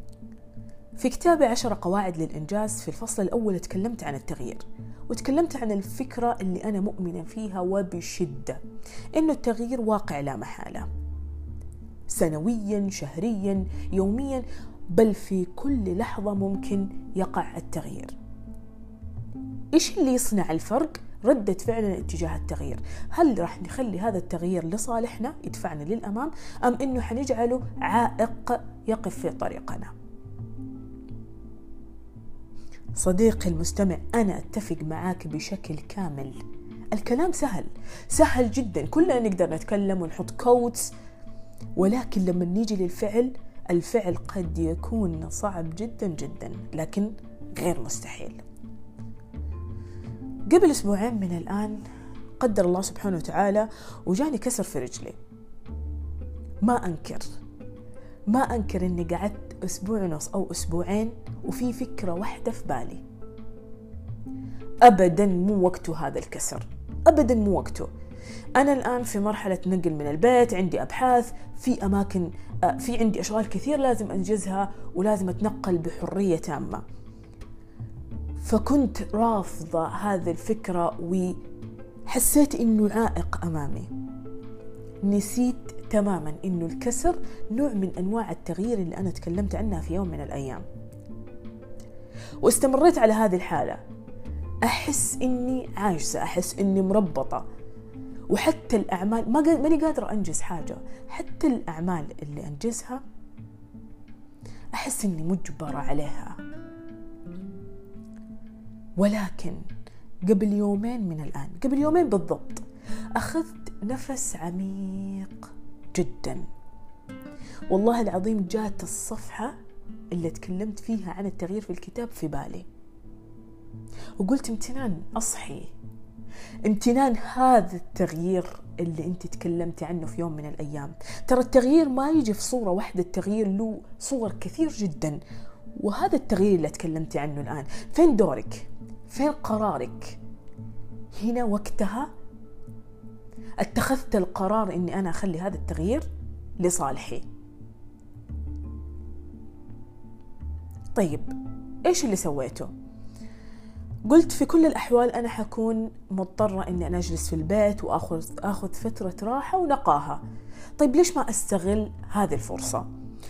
في كتابي عشر قواعد للإنجاز في الفصل الأول تكلمت عن التغيير وتكلمت عن الفكرة اللي أنا مؤمنة فيها وبشدة إنه التغيير واقع لا محالة. سنويا شهريا يوميا بل في كل لحظة ممكن يقع التغيير. إيش اللي يصنع الفرق؟ ردة فعلنا اتجاه التغيير. هل راح نخلي هذا التغيير لصالحنا؟ يدفعنا للأمام أم أنه حنجعله عائق يقف في طريقنا؟ صديقي المستمع أنا أتفق معاك بشكل كامل. الكلام سهل سهل جدا. كلنا نقدر نتكلم ونحط كوتس ولكن لما نيجي للفعل الفعل قد يكون صعب جدا جدا لكن غير مستحيل. قبل أسبوعين من الآن قدر الله سبحانه وتعالى وجاني كسر في رجلي. ما أنكر. ما أنكر إني قعدت أسبوع ونص أو أسبوعين وفي فكرة واحدة في بالي. أبدا مو وقته هذا الكسر. أبدا مو وقته. أنا الآن في مرحلة نقل من البيت عندي أبحاث في أماكن في عندي أشغال كثير لازم أنجزها ولازم أتنقل بحرية تامة. فكنت رافضة هذه الفكرة وحسيت إنه عائق أمامي. نسيت تماما إنه الكسر نوع من أنواع التغيير اللي أنا تكلمت عنها في يوم من الأيام. واستمريت على هذه الحالة. أحس إني عاجزة أحس إني مربطة. وحتى الأعمال ما ماني قادرة أنجز حاجة. حتى الأعمال اللي أنجزها أحس إني مجبرة عليها. ولكن قبل يومين من الآن قبل يومين بالضبط أخذت نفس عميق جدا. والله العظيم جات الصفحة اللي تكلمت فيها عن التغيير في الكتاب في بالي. وقلت امتنان أصحي. امتنان هذا التغيير اللي أنت تكلمتي عنه في يوم من الأيام. ترى التغيير ما يجي في صورة واحدة التغيير له صور كثير جدا. وهذا التغيير اللي تكلمتي عنه الآن فين دورك؟ فين قرارك؟ هنا وقتها؟ اتخذت القرار إني أنا أخلي هذا التغيير لصالحي. طيب إيش اللي سويته؟ قلت في كل الأحوال أنا حكون مضطرة إني أنا أجلس في البيت وآخذ آخذ فترة راحة ونقاهة. طيب ليش ما أستغل هذه الفرصة؟